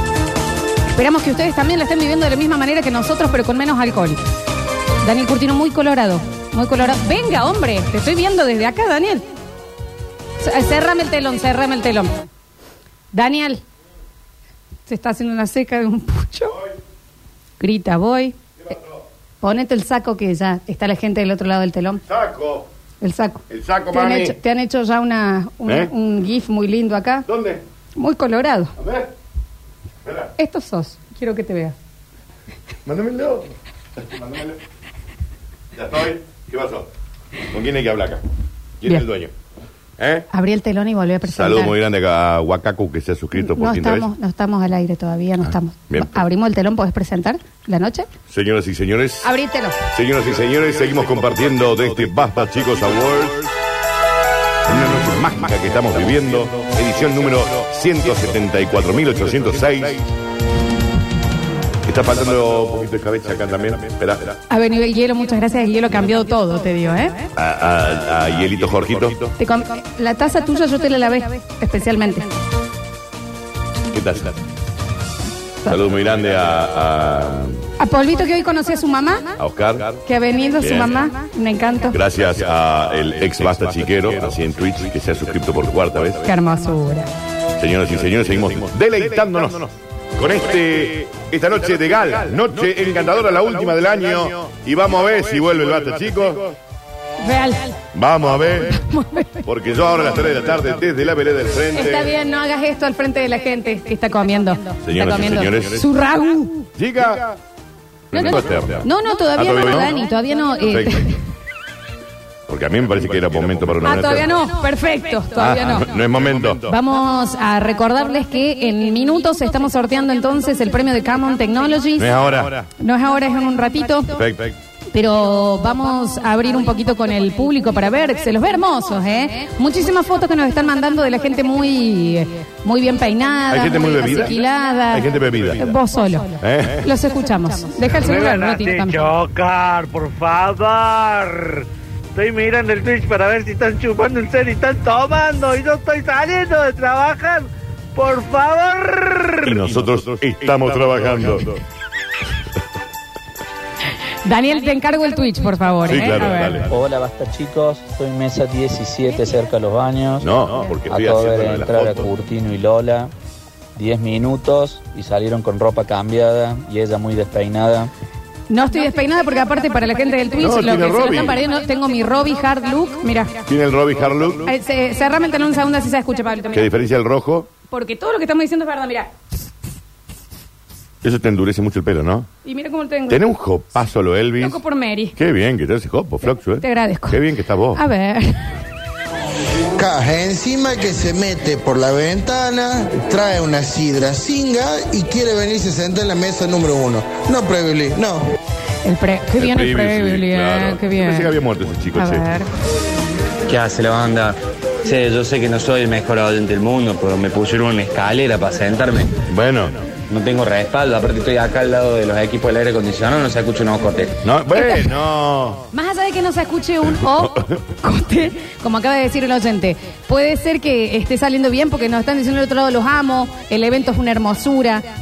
Esperamos que ustedes también la estén viviendo de la misma manera que nosotros, pero con menos alcohol. Daniel Curtino, muy colorado, muy colorado. Venga, hombre, te estoy viendo desde acá, Daniel. C- Cerrame el telón, cerrame el telón. Daniel, se está haciendo una seca de un pucho. Grita, voy. Eh, Ponete el saco que ya está la gente del otro lado del telón. Saco. El saco. El saco, te, han mami. hecho, te han hecho ya una, un, ¿Eh? un GIF muy lindo acá. ¿Dónde? Muy colorado. A ver. Espera, Estos sos, quiero que te veas. mándame el dedo. Mándame el dedo. Ya estoy. ¿Qué pasó? ¿Con quién hay que hablar acá? ¿Quién Bien. es el dueño? ¿Eh? Abrí el telón y volví a presentar. Saludo muy grande acá a Huacacu que se ha suscrito por no quinta estamos, no estamos al aire todavía, no estamos. Ah, bien. Abrimos el telón, ¿podés presentar la noche? vez. Señoras y señores. Abrí el telón. Señoras y señores, seguimos compartiendo de este Basta Chicos Award. Una noche mágica que estamos viviendo, edición número 174.806. Está faltando un poquito de cabeza acá también. Espera, espera. Ha venido el hielo, muchas gracias. El hielo cambió todo, te digo, ¿eh? A, a- a Ah, Hielito Jorgito. Te com- la taza tuya yo te la lavé especialmente. ¿Qué tal? Saludos muy grande a, a- A Polvito que hoy conocí a su mamá, a Oscar. que ha venido su Bien. mamá, me encanta. Gracias a el ex Basta Chiquero, así en Twitch, que se ha suscrito por cuarta vez. Qué hermosura. Señoras y señores, seguimos deleitándonos con este esta noche de gala, noche encantadora, la última del año. Y vamos a ver si vuelve el basta, chicos. Real. Vamos a ver. Porque yo ahora a las 3 de la tarde, desde la vereda del Está frente, bien, no hagas esto al frente de la gente que está comiendo. Está Señoras y comiendo señores. su ragú. llega. No, no, no, no, no, todavía Ah, no, ¿todavía no? Dani, todavía no. eh, Perfecto. Porque a mí me parece que era momento para una Ah, todavía no, perfecto, todavía Ah, no. ah, no es momento. Vamos a recordarles que en minutos estamos sorteando entonces el premio de Camon Technologies. No es ahora. No es ahora, es en un ratito, Perfecto. pero vamos a abrir un poquito con el público para ver, se los ve hermosos, ¿eh? Muchísimas fotos que nos están mandando de la gente muy, muy bien peinada, Hay gente muy bebida. asequilada. Hay gente bebida. Eh, Vos solo. ¿Eh? Los escuchamos. Deja el celular, no tiene Déjate tanto. chocar, por favor. Estoy mirando el Twitch para ver si están chupando un cero y están tomando. Y yo estoy saliendo de trabajar. Por favor. Y nosotros estamos trabajando. Daniel, te encargo el Twitch, por favor. Sí, ¿eh? claro, A ver. dale. Hola, basta chicos. Soy mesa 17, cerca de los baños. No, porque estoy Acabo haciendo de la de entrar las a fotos. Curtino y Lola. 10 minutos y salieron con ropa cambiada y ella muy despeinada. No estoy despeinada porque aparte para la gente del Twitch, No, lo tiene que se me Robbie. está pariendo, tengo mi Robbie Hard Look. Mira, ¿Tiene el Robbie Harlow? eh, se- cerrame el telón un segundo así se escucha, Pablito. ¿Qué mira. diferencia el rojo? Porque todo lo que estamos diciendo es verdad, mira. Eso te endurece mucho el pelo, ¿no? Y mira cómo lo tengo. Tenés un jopazo, lo Elvis. Loco por Mary. Qué bien que te ese jopo, Floxu, ¿eh? Te agradezco. Qué bien que estás vos. A ver. Caja encima que se mete por la ventana, trae una sidra singa y quiere venirse a sentar en la mesa número uno. No, Prevely, no. El pre- qué bien el Previously, eh, claro. qué Yo bien. Pensé que había muerto ese chico, A che. ver. ¿Qué hace la banda? Sí, yo sé que no soy el mejor oyente del mundo, pero me pusieron una escalera para sentarme. Bueno, No tengo respaldo, aparte estoy acá al lado de los equipos del aire acondicionado, no se escucha un ocote. no, bueno. Más allá de que no se escuche un o, cote, como acaba de decir el oyente, puede ser que esté saliendo bien porque nos están diciendo del otro lado los amo, el evento es una hermosura.